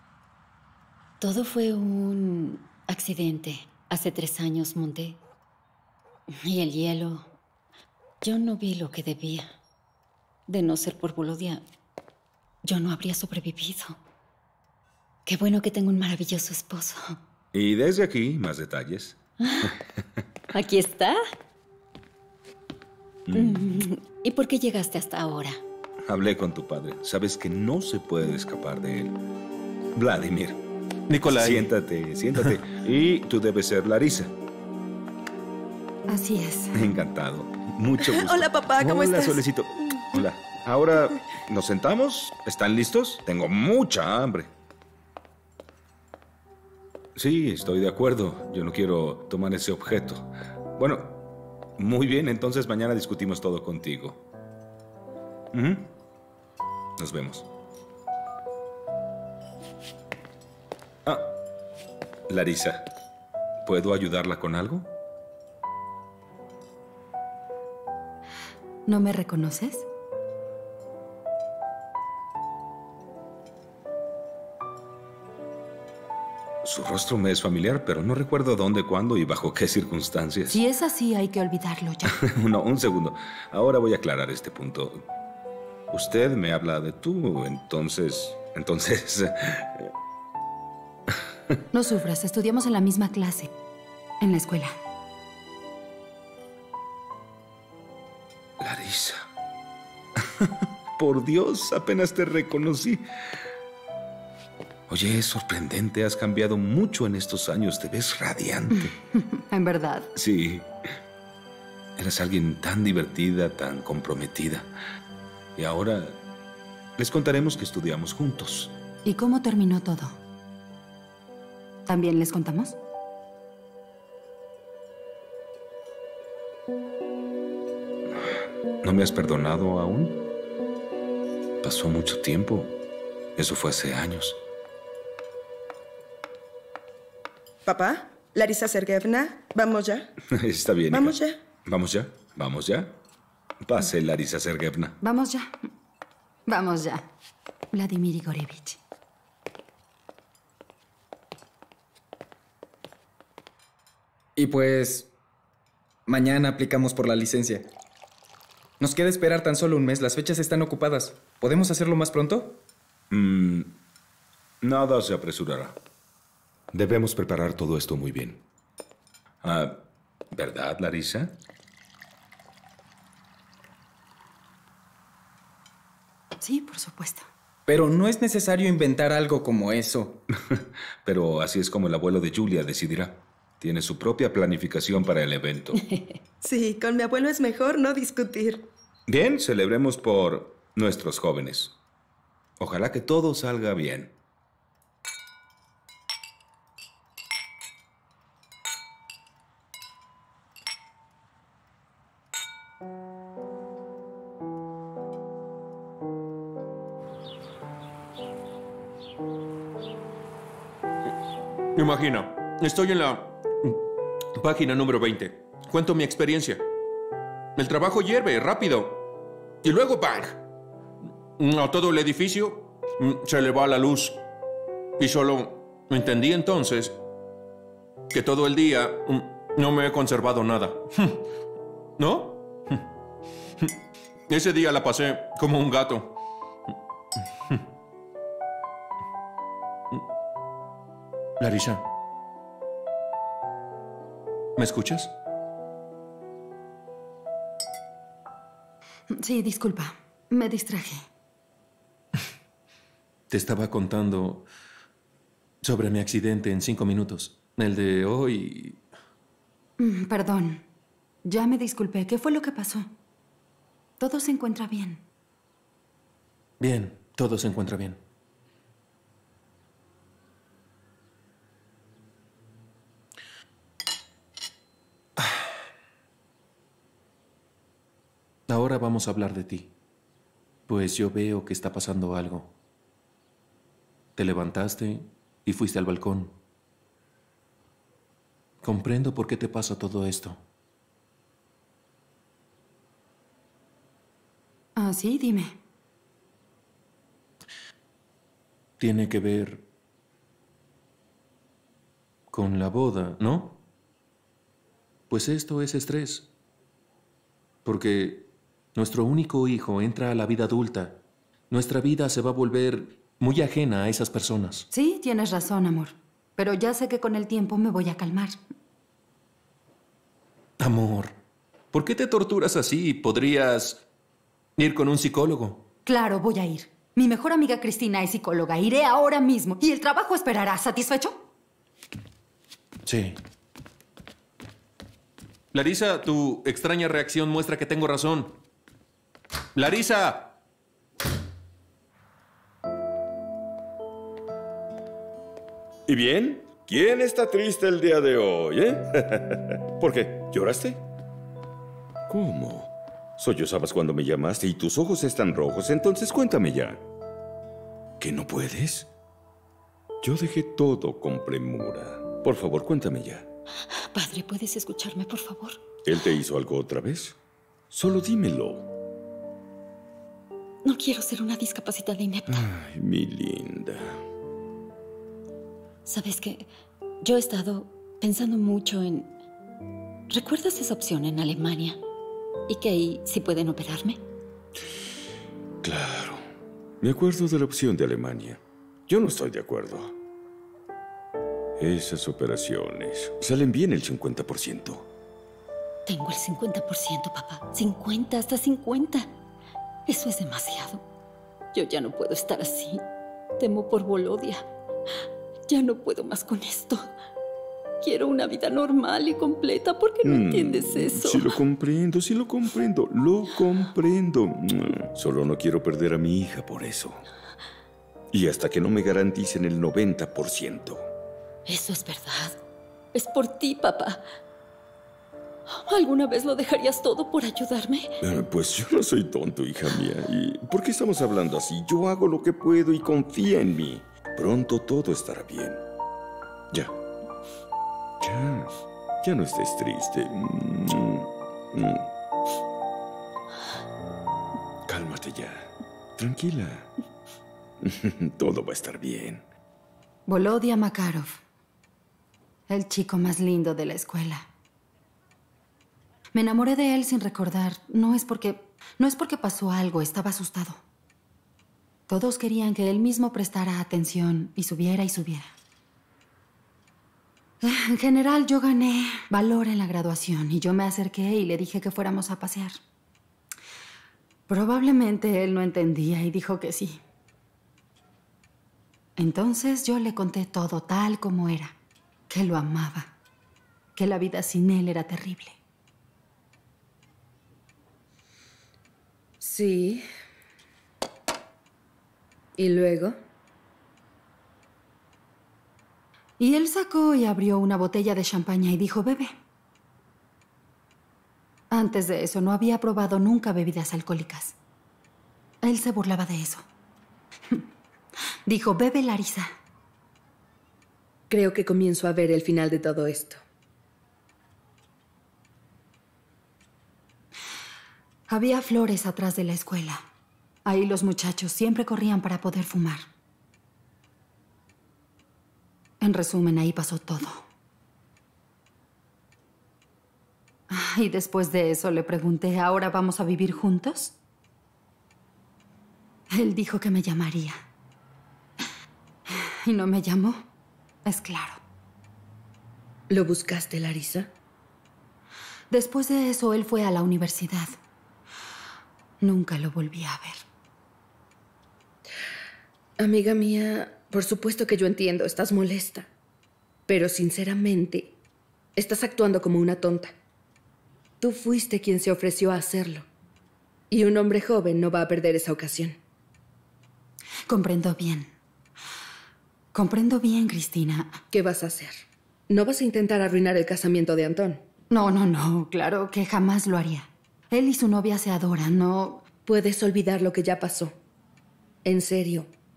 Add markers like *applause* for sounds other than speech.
Todo fue un accidente. Hace tres años monté. Y el hielo. Yo no vi lo que debía. De no ser por Bolodia, yo no habría sobrevivido. Qué bueno que tengo un maravilloso esposo. Y desde aquí, más detalles. *laughs* Aquí está. Mm, ¿Y por qué llegaste hasta ahora? Hablé con tu padre. Sabes que no se puede escapar de él. Vladimir. Nicolai. Siéntate, siéntate. y tú debes ser Larisa. Así es. Encantado. Mucho gusto. Hola, papá, ¿cómo Hola, estás? Solecito. Hola. Ahora, ¿nos sentamos? ¿Están listos? Tengo mucha hambre. Sí, estoy de acuerdo. Yo no quiero tomar ese objeto. Bueno, muy bien, entonces mañana discutimos todo contigo. Nos vemos. Ah, Larisa, ¿puedo ayudarla con algo? ¿No me reconoces? Su rostro me es familiar, pero no recuerdo dónde, cuándo y bajo qué circunstancias. Si es así, hay que olvidarlo ya. *laughs* no, un segundo. Ahora voy a aclarar este punto. Usted me habla de tú, entonces... Entonces... No sufras, estudiamos en la misma clase. En la escuela. Larisa. *laughs* Por Dios, apenas te reconocí. Oye, es sorprendente, has cambiado mucho en estos años, te ves radiante. *laughs* En verdad. Sí. Eras alguien tan divertida, tan comprometida. Y ahora les contaremos que estudiamos juntos. ¿Y cómo terminó todo? ¿También les contamos? ¿No me has perdonado aún? Pasó mucho tiempo. Eso fue hace años. Papá, Larisa Sergeyevna, vamos ya. *laughs* Está bien. hija. Vamos ya. Vamos ya. Vamos ya. Pase, Larisa Sergeyevna. Vamos ya. Vamos ya. Vladimir Igorevich. Y pues... Mañana aplicamos por la licencia. Nos queda esperar tan solo un mes. Las fechas están ocupadas. ¿Podemos hacerlo más pronto? Mm, nada se apresurará. Debemos preparar todo esto muy bien. Ah, ¿Verdad, Larisa? Sí, por supuesto. Pero no es necesario inventar algo como eso. *laughs* Pero así es como el abuelo de Julia decidirá. Tiene su propia planificación para el evento. *laughs* Sí, con mi abuelo es mejor no discutir. Bien, celebremos por nuestros jóvenes. Ojalá que todo salga bien. Imagina, estoy en la página número 20. Cuento mi experiencia. El trabajo hierve rápido. Y luego, ¡bang! A todo el edificio mm, se le va la luz. Y solo entendí entonces que todo el día mm, no me he conservado nada. *laughs* ¿No? *laughs* Ese día la pasé como un gato. *laughs* Larisa, ¿me escuchas? Sí, disculpa. Me distraje. *laughs* Te estaba contando sobre mi accidente en cinco minutos. El de hoy... Mm, Perdón. Ya me disculpé. ¿Qué fue lo que pasó? Todo se encuentra bien. Bien, todo se encuentra bien. Ahora vamos a hablar de ti. Pues yo veo que está pasando algo. Te levantaste y fuiste al balcón. Comprendo por qué te pasa todo esto. Ah, sí, dime. Tiene que ver con la boda, ¿no? Pues esto es estrés. Porque nuestro único hijo entra a la vida adulta. Nuestra vida se va a volver muy ajena a esas personas. Sí, tienes razón, amor. Pero ya sé que con el tiempo me voy a calmar. Amor, ¿por qué te torturas así? Podrías ir con un psicólogo. Claro, voy a ir. Mi mejor amiga Cristina es psicóloga. Iré ahora mismo. Y el trabajo esperará. ¿Satisfecho? Sí. Larisa, tu extraña reacción muestra que tengo razón. Larisa. ¿Y bien? ¿Quién está triste el día de hoy, eh? *laughs* ¿Por qué? ¿Lloraste? ¿Cómo? Sollozabas cuando me llamaste y tus ojos están rojos, entonces cuéntame ya. ¿Que no puedes? Yo dejé todo con premura. Por favor, cuéntame ya. Padre, ¿puedes escucharme, por favor? ¿Él te hizo algo otra vez? Solo dímelo. No quiero ser una discapacitada inepta. Ay, mi linda. ¿Sabes qué? Yo he estado pensando mucho en... ¿Recuerdas esa opción en Alemania? ¿Y que ahí sí pueden operarme? Claro. Me acuerdo de la opción de Alemania. Yo no estoy de acuerdo. Esas operaciones salen bien el 50%. Tengo el 50%, papá. 50, hasta 50. Eso es demasiado. Yo ya no puedo estar así. Temo por Volodia. Ya no puedo más con esto. Quiero una vida normal y completa. ¿Por qué no Mm, entiendes eso? Sí lo comprendo, sí lo comprendo, lo comprendo. Solo no quiero perder a mi hija por eso. Y hasta que no me garanticen el 90%. Eso es verdad. Es por ti, papá. ¿Alguna vez lo dejarías todo por ayudarme? Eh, Pues yo no soy tonto, hija mía. ¿Y por qué estamos hablando así? Yo hago lo que puedo y confía en mí. Pronto todo estará bien. Ya. Ya. Ya no estés triste. Mm, mm. Cálmate ya. Tranquila. *laughs* Todo va a estar bien. Volodia Makarov. El chico más lindo de la escuela. Me enamoré de él sin recordar. No es porque. No es porque pasó algo, estaba asustado. Todos querían que él mismo prestara atención y subiera y subiera. En general, yo gané valor en la graduación y yo me acerqué y le dije que fuéramos a pasear. Probablemente él no entendía y dijo que sí. Entonces yo le conté todo tal como era, que lo amaba, que la vida sin él era terrible. Sí. ¿Y luego? Y él sacó y abrió una botella de champaña y dijo, bebe. Antes de eso no había probado nunca bebidas alcohólicas. Él se burlaba de eso. *laughs* Dijo, bebe Larisa. Creo que comienzo a ver el final de todo esto. Había flores atrás de la escuela. Ahí los muchachos siempre corrían para poder fumar. En resumen, ahí pasó todo. Ah, Y después de eso le pregunté, ¿ahora vamos a vivir juntos? Él dijo que me llamaría. Y no me llamó. Es claro. ¿Lo buscaste, Larisa? Después de eso, él fue a la universidad. Nunca lo volví a ver. Amiga mía, por supuesto que yo entiendo, estás molesta. Pero sinceramente, estás actuando como una tonta. Tú fuiste quien se ofreció a hacerlo. Y un hombre joven no va a perder esa ocasión. Comprendo bien. Comprendo bien, Cristina. ¿Qué vas a hacer? ¿No vas a intentar arruinar el casamiento de Antón? No, no, no. Claro que jamás lo haría. Él y su novia se adoran, no... Puedes olvidar lo que ya pasó. En serio.